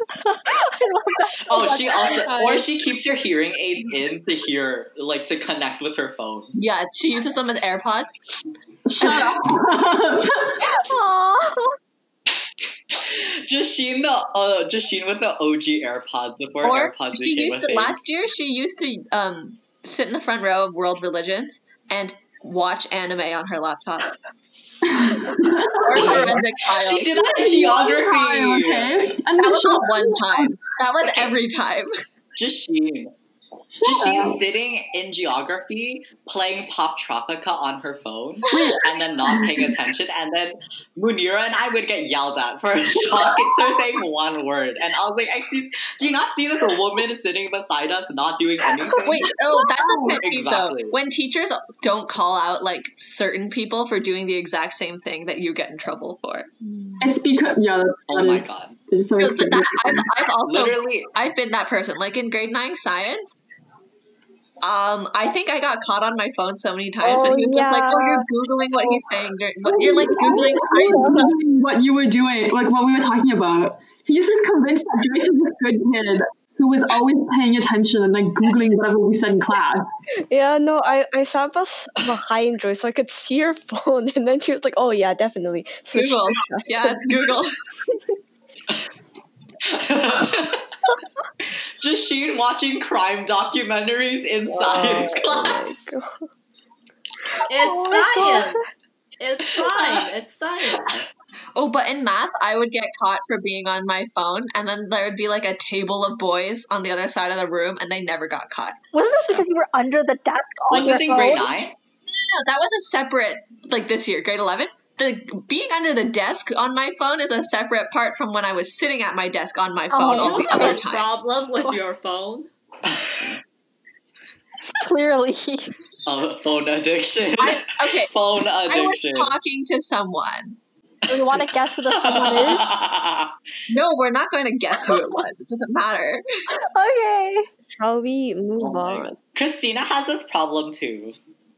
Oh, she also or she keeps her hearing aids in to hear like to connect with her phone. Yeah, she uses them as AirPods. Shut up. Jasheen the uh Jasheen with the OG AirPods before Or AirPods she became a used to thing. last year. She used to um, sit in the front row of World Religions and watch anime on her laptop. or forensic files. she did that in geography. okay. And That then was she not one time. That was every time. Jasheen. Shut Jasheen up. sitting in geography playing Pop Tropica on her phone Wait. and then not paying attention. And then Munira and I would get yelled at for talking, for saying one word. And I was like, Excuse, do you not see this woman sitting beside us not doing anything? Wait, oh, that's a pet peeve Exactly. though. When teachers don't call out like certain people for doing the exact same thing that you get in trouble for. It's because yeah, that's Oh that my is- god. It's so No, but that, I've, I've also Literally, I've been that person. Like in grade nine science, um, I think I got caught on my phone so many times, Oh, and he was just like, "Oh, yeah. Oh, you're googling what he's saying. During, what, you're like googling science stuff." Googling what you were doing, like what we were talking about. He just was convinced that Joyce was this good kid who was always paying attention and like googling whatever we said in class. Yeah, no, I, I sat bes- behind Joy so I could see her phone, and then she was like, "Oh yeah, definitely." Switch Google. to that. Yeah, it's Google. Jasheen watching crime documentaries in science class. Oh my It's God. Oh my God. science. It's fine. It's science. Oh, but in math, I would get caught for being on my phone, and then there would be like a table of boys on the other side of the room, and they never got caught. Wasn't this because you were under the desk on Was your this in phone? grade 9? No, that was a separate, like this year, grade 11. The being under the desk on my phone is a separate part from when I was sitting at my desk on my phone Oh, all You the have other a time. problem with your phone? Clearly. Oh, phone addiction. I, okay, phone I was addiction. talking to someone. Do you want to guess who the someone is? No, we're not going to guess who it was. It doesn't matter. Okay. Shall we move Oh my on? God. Christina has this problem too.